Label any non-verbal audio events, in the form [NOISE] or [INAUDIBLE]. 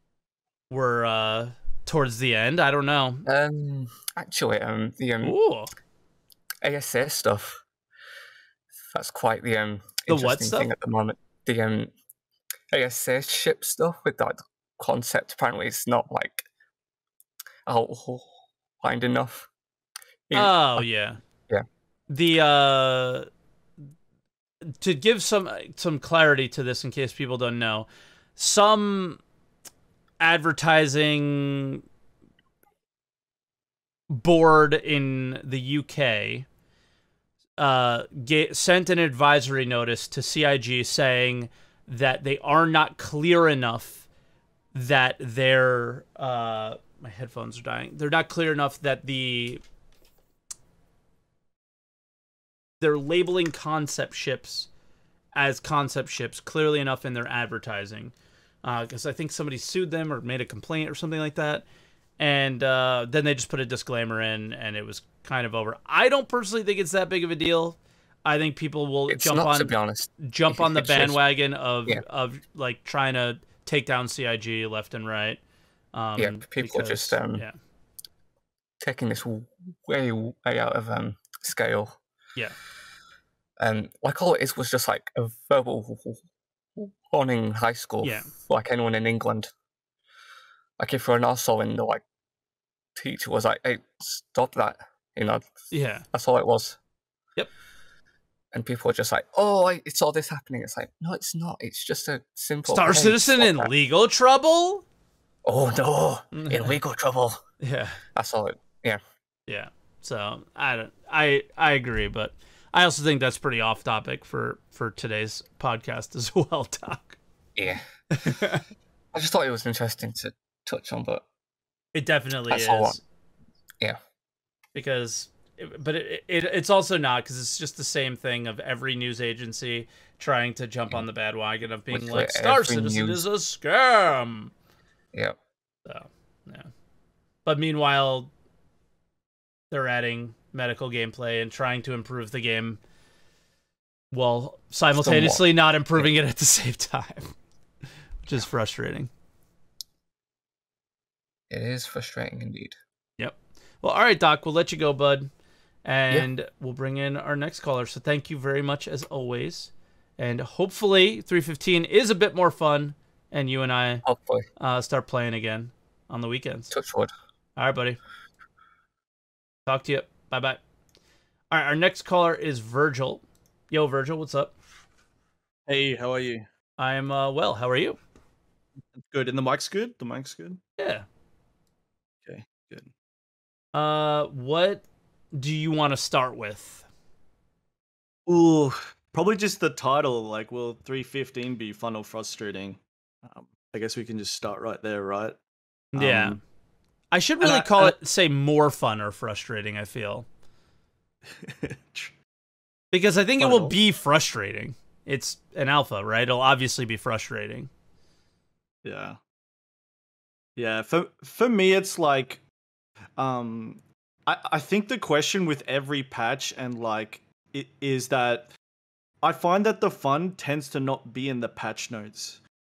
we're uh towards the end. I don't know. Um, actually, um, the um, Ooh, ASA stuff. That's quite the um The interesting stuff? thing at the moment. The um ASA ship stuff with that concept. Apparently, it's not like outlined enough. Yeah, oh yeah, yeah. The uh, to give some some clarity to this, in case people don't know, some advertising board in the UK uh, ga- sent an advisory notice to CIG saying that they are not clear enough that their uh, my headphones are dying. They're not clear enough that the they're labeling concept ships as concept ships clearly enough in their advertising. Uh because I think somebody sued them or made a complaint or something like that. And uh, then they just put a disclaimer in, and it was kind of over. I don't personally think it's that big of a deal. I think people will It's jump not on to be honest. jump [LAUGHS] on the It's just- bandwagon of yeah. of like trying to take down CIG left and right. Um, Yeah, people are just, um, yeah Taking this way way out of um scale. yeah Um, like all it is was just like a verbal warning in high school. Yeah. Like anyone in England. Like if you're an arsehole and the like teacher was like, "Hey, stop that," you know, yeah That's all it was. Yep. And people are just like, "Oh, I- it's all this happening." It's like, no, it's not. It's just a simple. Star Citizen in that." legal trouble. Oh no, [LAUGHS] in legal trouble. Yeah. That's all it. Yeah. Yeah. So I don't. I I agree, but I also think that's pretty off topic for for today's podcast [LAUGHS] as well, Doc. Yeah. [LAUGHS] I just thought it was interesting to touch on, but It definitely is. Yeah. Because, but it, it it's also not because it's just the same thing of every news agency trying to jump on the bandwagon of being like Star Citizen news- is a scam. yeah. So yeah. But meanwhile, they're adding medical gameplay and trying to improve the game while simultaneously not improving it at the [LAUGHS] same time, which is frustrating. It is frustrating indeed. Yep. Well, all right, Doc, we'll let you go, bud. And yeah. we'll bring in our next caller. So thank you very much as always. And hopefully 315 is a bit more fun and you and I hopefully uh, start playing again on the weekends. Touch wood. All right, buddy. Talk to you. Bye bye. All right, our next caller is Virgil. Yo, Virgil, what's up? Hey, how are you? I'm uh, well. How are you? Good. And the mic's good. The mic's good. Yeah. Uh, what do you want to start with? Ooh, probably just the title. Like, will 315 be fun or frustrating? Um, I guess we can just start right there, right? Yeah. Um, I should really I, call I, it say more fun or frustrating, I feel. [LAUGHS] because I think it will be frustrating. It's an alpha, right? It'll obviously be frustrating. Yeah. Yeah, for for me it's like um I I think the question with every patch and like it is that I find that the fun tends to not be in the patch notes.